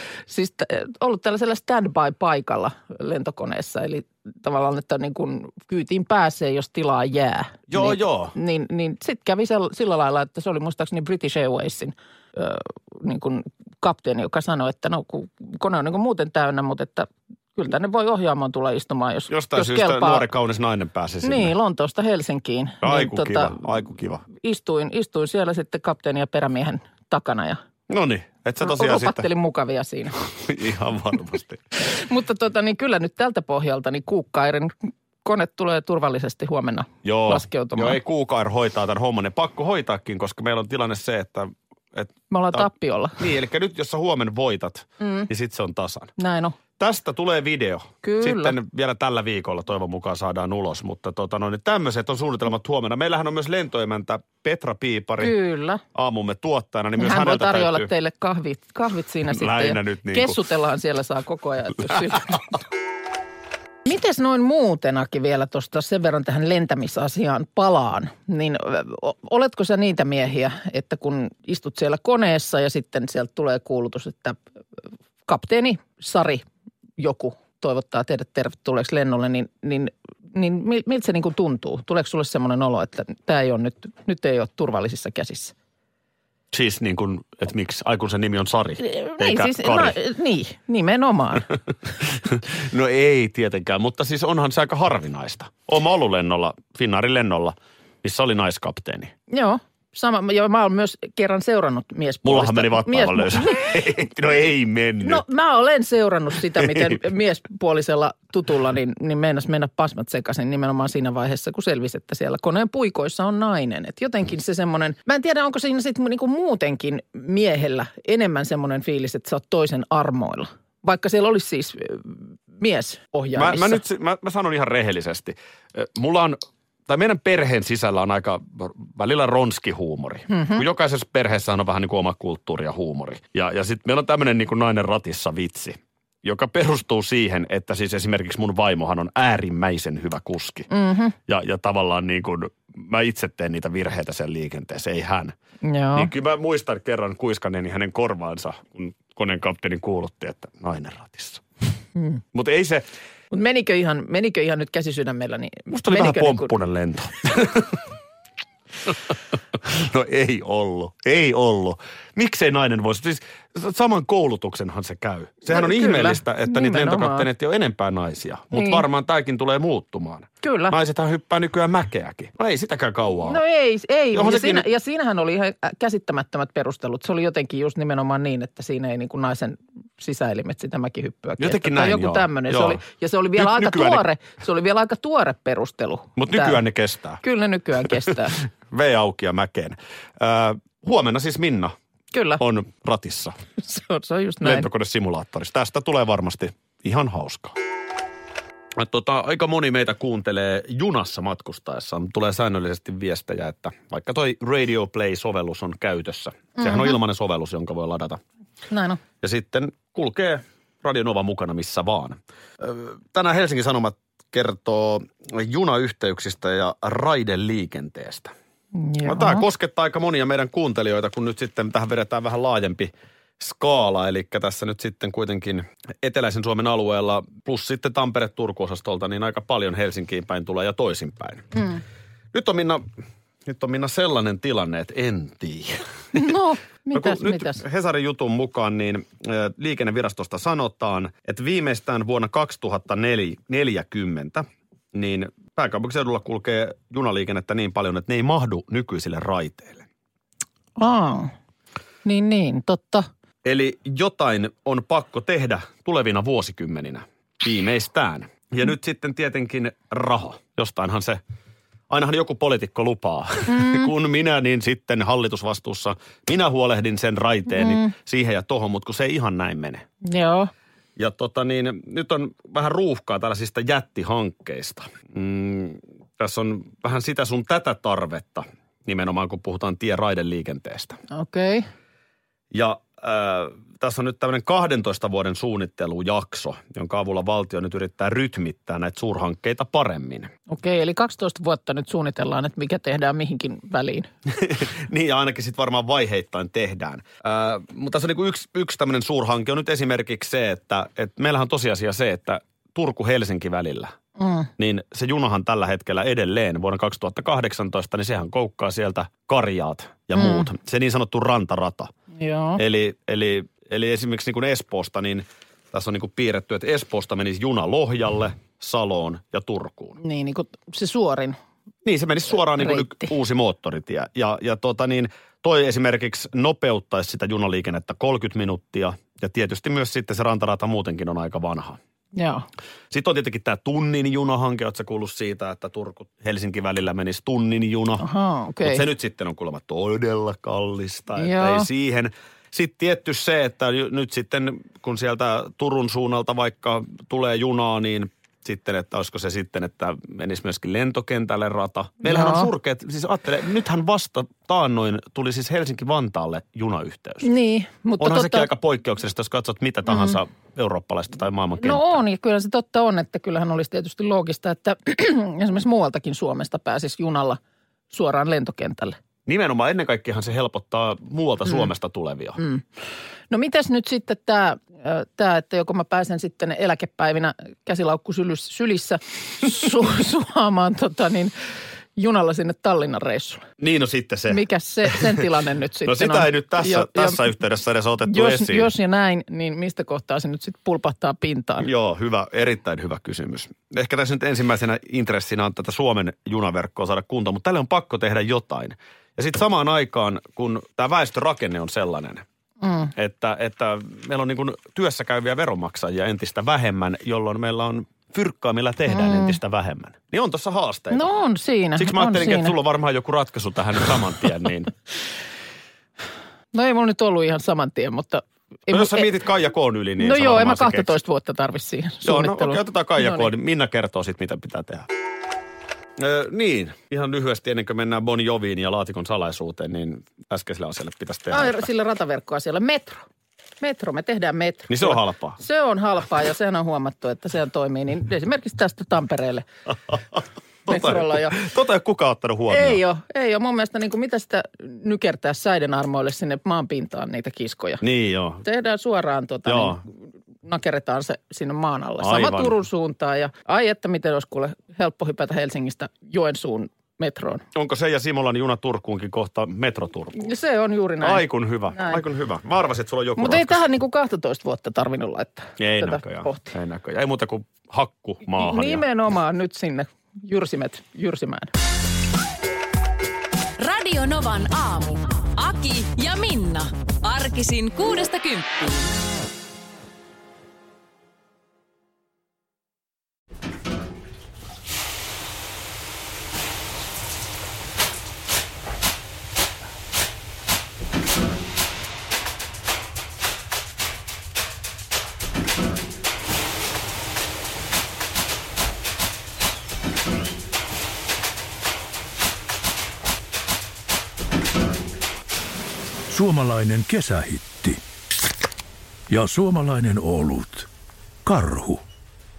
siis t- ollut tällaisella standby-paikalla lentokoneessa, eli tavallaan, että niin kuin kyytiin pääsee, jos tilaa jää. Joo, niin, joo. Niin, niin sitten kävi sel- sillä lailla, että se oli muistaakseni British Airwaysin ö, niin kuin kapteeni, joka sanoi, että no kun kone on niin kuin muuten täynnä, mutta että kyllä tänne voi ohjaamoon tulla istumaan, jos, Jostain jos syystä kelpaa. nuori kaunis nainen pääsi sinne. Niin, Lontoosta Helsinkiin. Aiku niin, kiva, aiku kiva. istuin, istuin siellä sitten kapteeni ja perämiehen takana ja No niin, et sä tosiaan rupattelin mukavia siinä. sitten. Ihan varmasti. Mutta tota, niin kyllä nyt tältä pohjalta niin Kuukkairen kone tulee turvallisesti huomenna Joo. laskeutumaan. Joo, ei kuukauden hoitaa tämän homman. Ne pakko hoitaakin, koska meillä on tilanne se, että... että Me ollaan tää- tappiolla. Niin, eli nyt jos sä huomen voitat, mm. niin sit se on tasan. Näin on. Tästä tulee video. Kyllä. Sitten vielä tällä viikolla toivon mukaan saadaan ulos, mutta tota noin, niin tämmöiset on suunnitelmat huomenna. Meillähän on myös lentoemäntä Petra Piipari Kyllä. aamumme tuottajana, niin myös Hän voi häneltä tarjoilla täytyy... teille kahvit, kahvit siinä sitten. Lähinnä ja nyt niinku. Kessutellaan siellä saa koko ajan. että jos siltä- Mites noin muutenakin vielä tuosta sen verran tähän lentämisasiaan palaan, niin ö, o- oletko sä niitä miehiä, että kun istut siellä koneessa ja sitten sieltä tulee kuulutus, että ö, kapteeni Sari joku toivottaa teidät tervetulleeksi lennolle, niin, niin, niin mil- miltä se niin kuin tuntuu? Tuleeko sulle semmoinen olo, että tämä ei ole nyt, nyt ei ole turvallisissa käsissä? Siis niin kuin, että miksi aikuisen nimi on Sari, Niin, eikä siis, Kari. No, niin, nimenomaan. No ei tietenkään, mutta siis onhan se aika harvinaista. Oon mä ollut lennolla, Finnaarin lennolla, missä oli naiskapteeni. Joo, sama. Ja mä oon myös kerran seurannut mies. Mullahan meni vattaavan löysä. no ei mennyt. No mä olen seurannut sitä, miten miespuolisella tutulla niin, niin meinas mennä pasmat sekaisin nimenomaan siinä vaiheessa, kun selvisi, että siellä koneen puikoissa on nainen. Et jotenkin se semmoinen, mä en tiedä onko siinä sitten niinku muutenkin miehellä enemmän semmoinen fiilis, että sä oot toisen armoilla. Vaikka siellä olisi siis ö, mies mä, ohjaamissa. mä, nyt, mä, mä sanon ihan rehellisesti. Ö, Mulla on, tai meidän perheen sisällä on aika välillä ronski huumori. Mm-hmm. Kun jokaisessa perheessä on vähän niin kuin oma kulttuuri ja huumori. Ja, ja sitten meillä on tämmöinen niin kuin nainen ratissa vitsi, joka perustuu siihen, että siis esimerkiksi mun vaimohan on äärimmäisen hyvä kuski. Mm-hmm. Ja, ja tavallaan niin kuin, mä itse teen niitä virheitä sen liikenteessä, ei hän. Joo. Niin kyllä mä muistan kerran kuiskanneeni hänen korvaansa, kun koneen kapteeni kuulutti, että nainen ratissa. Mm. Mutta ei se, Mutta menikö ihan, menikö ihan nyt käsi sydämellä? Niin Musta oli vähän menikö niin kuin- pomppunen lento. no ei ollut, ei ollut. Miksei nainen voisi? Siis saman koulutuksenhan se käy. Sehän No on kyllä, ihmeellistä, että niitä nimenomaan. lentokapteenit ei ole enempää naisia. Mutta Niin. varmaan tämäkin tulee muuttumaan. Kyllä. Naisethan hyppää nykyään mäkeäkin. No ei sitäkään kauaa. No ei, ei. Onhan Ja, sekin siinä, nyt- ja siinähän oli ihan äh, käsittämättömät perustelut. Se oli jotenkin just nimenomaan niin, että siinä ei niin kuin naisen sisäelimet sitä mäkihyppyä kestä. Jotenkin tai näin, joku joo. tämmöinen. Se Joo. oli, ja se oli vielä Nyt aika nykyään ne- tuore, se oli vielä aika tuore perustelu. Mutta nykyään ne kestää. Kyllä ne nykyään kestää. V auki ja mäkeen. Öö, huomenna siis Minna Kyllä, on ratissa se on, se on just näin. lentokonesimulaattorissa. Tästä tulee varmasti ihan hauskaa. Tota, aika moni meitä kuuntelee junassa matkustaessa. Tulee säännöllisesti viestejä, että vaikka toi Radio Play-sovellus on käytössä. Sehän on ilmainen sovellus, jonka voi ladata. Näin on. Ja sitten kulkee Radionova mukana missä vaan. Öö, Tänään Helsingin Sanomat kertoo junayhteyksistä ja raideliikenteestä. No, tämä koskettaa aika monia meidän kuuntelijoita, kun nyt sitten tähän vedetään vähän laajempi skaala. Eli tässä nyt sitten kuitenkin eteläisen Suomen alueella plus sitten Tampere-Turku-osastolta, niin aika paljon Helsinkiin päin tulee ja toisinpäin. Mm. Nyt, on Minna, nyt on Minna sellainen tilanne, että en tiedä. No, No kun mitäs, no, nyt mitäs? Hesarin jutun mukaan niin ö, liikennevirastosta sanotaan, että viimeistään vuonna 2040 niin pääkaupunkiseudulla kulkee junaliikennettä niin paljon, että ne ei mahdu nykyisille raiteille. Aa. Niin, niin, totta. Eli jotain on pakko tehdä tulevina vuosikymmeninä viimeistään. Ja nyt sitten tietenkin raha. Jostainhan se, ainahan joku poliitikko lupaa. Mm. kun minä niin sitten hallitusvastuussa, minä huolehdin sen raiteen mm. siihen ja tohon, mutta kun se ei ihan näin mene. Joo. Ja tota niin, nyt on vähän ruuhkaa tällaisista jättihankkeista. Mm, tässä on vähän sitä sun tätä tarvetta, nimenomaan kun puhutaan tie raideliikenteestä. Okei. Okay. Ja äh, tässä on nyt tämmöinen 12 vuoden suunnittelujakso, jonka avulla valtio nyt yrittää rytmittää näitä suurhankkeita paremmin. Okei, eli 12 vuotta nyt suunnitellaan, että mikä tehdään mihinkin väliin. niin ja ainakin sitten varmaan vaiheittain tehdään. Äh, mutta tässä on niinku yksi, yksi tämmöinen suurhanke on nyt esimerkiksi se, että et meillähän on tosiasia se, että Turku-Helsinki välillä, Mm. niin se junahan tällä hetkellä edelleen vuonna 2018, niin sehän koukkaa sieltä Karjaat ja muut. Se niin sanottu rantarata. Joo. Eli, eli, eli esimerkiksi niin kuin Espoosta, niin tässä on niin kuin piirretty, että Espoosta menisi juna Lohjalle, Saloon ja Turkuun. Niin, niin kuin se suorin. Niin, se menisi suoraan niin kuin Reitti. nyt uusi moottoritie. Ja, ja tota niin, toi esimerkiksi nopeuttaisi sitä junaliikennettä 30 minuuttia. Ja tietysti myös sitten se rantarata muutenkin on aika vanha. Joo. Sitten on tietenkin tämä tunnin junahanke, ootko sä kuullut siitä, että Turku-Helsinki välillä menisi tunnin juna. Ahaa, okei. Mutta se nyt sitten on kuulemma todella kallista, että Joo. ei siihen. Sitten tietty se, että ju- nyt sitten kun sieltä Turun suunnalta vaikka tulee junaa, niin sitten, että olisiko se sitten, että menisi myöskin lentokentälle rata. Meillähän Joo. on surkeat, siis ajattele, nythän vasta taannoin tuli siis Helsinki-Vantaalle junayhteys. Niin, mutta Onhan totta, sekin aika poikkeuksellista, jos katsot mitä tahansa eurooppalaista tai maailman No on, ja kyllä se totta on, että kyllähän olisi tietysti loogista, että esimerkiksi muualtakin Suomesta pääsisi junalla suoraan lentokentälle. Nimenomaan ennen kaikkeahan se helpottaa muualta Suomesta tulevia. Mm. No mitäs nyt sitten tämä, tää, että joko mä pääsen sitten eläkepäivinä käsilaukku sylyssä, sylissä su- suhaamaan tota niin, junalla sinne Tallinnan reissulle. Niin no sitten se. Mikäs se, sen tilanne nyt sitten no sitä on? ei nyt tässä, Jo- tässä jo- yhteydessä edes otettu jos, esiin. jos ja näin, niin mistä kohtaa se nyt sitten pulpahtaa pintaan? Joo, hyvä, erittäin hyvä kysymys. Ehkä tässä nyt ensimmäisenä intressinä on tätä Suomen junaverkkoa saada kuntoon, mutta tälle on pakko tehdä jotain. Ja sitten samaan aikaan, kun tämä väestörakenne on sellainen, mm. että, että meillä on niin kuin työssä käyviä veronmaksajia entistä vähemmän, jolloin meillä on fyrkkaa, millä tehdään mm. entistä vähemmän. Niin on tuossa haasteita. No on siinä. Siksi mä on ajattelin, siinä. että sulla on varmaan joku ratkaisu tähän nyt saman tien. Niin. No ei mulla nyt ollut ihan saman tien, mutta... Ei, No, mu- jos sä ei- mietit Kaija Koon yli, niin no sä joo, en mä varmaan sen 12 vuotta tarvi siihen Joo, no okei, suunnitteluun. otetaan Kaija No no niin. niin. Minna kertoo sitten, mitä pitää tehdä. Öö, niin, ihan lyhyesti ennen kuin mennään Bon Joviin ja laatikon salaisuuteen, niin äskeisellä asialle pitäisi tehdä. Ai, siis että- sillä rataverkkoasialla. Metro. Metro, me tehdään metro. Niin se on halpaa. Se on halpaa ja sehän on huomattu, että sehän toimii. Niin esimerkiksi tästä Tampereelle. metrolla jo. Tota ei ole kukaan ottanut huomioon. Ei ole, ei ole. Mun mielestä niin kuin, mitä sitä nykertää säiden armoille sinne maan pintaan niitä kiskoja. Niin joo. Tehdään suoraan tuota, Joo. niin, nakeretaan se sinne maan alle. Sama Aivan. Turun suuntaan ja ai että miten olisi kuule helppo hypätä Helsingistä Joensuun metroon. Onko se ja Simolan juna Turkuunkin kohta metroturkuun? Ja se on juuri näin. Aikun hyvä, Näin. aikun hyvä. Mä arvasin, että sulla on joku Mutta ei ratkaisu. tähän niin kuin 12 vuotta tarvinnut laittaa Ei tätä Niin näköjään. pohtia. Ei näköjään. Ei muuta kuin hakku maahan. ja- Nimenomaan nyt sinne jyrsimet jyrsimään. Radio Novan aamu. Aki ja Minna. Arkisin kuudesta kymppiin. Suomalainen kesähitti. Ja suomalainen olut. Karhu.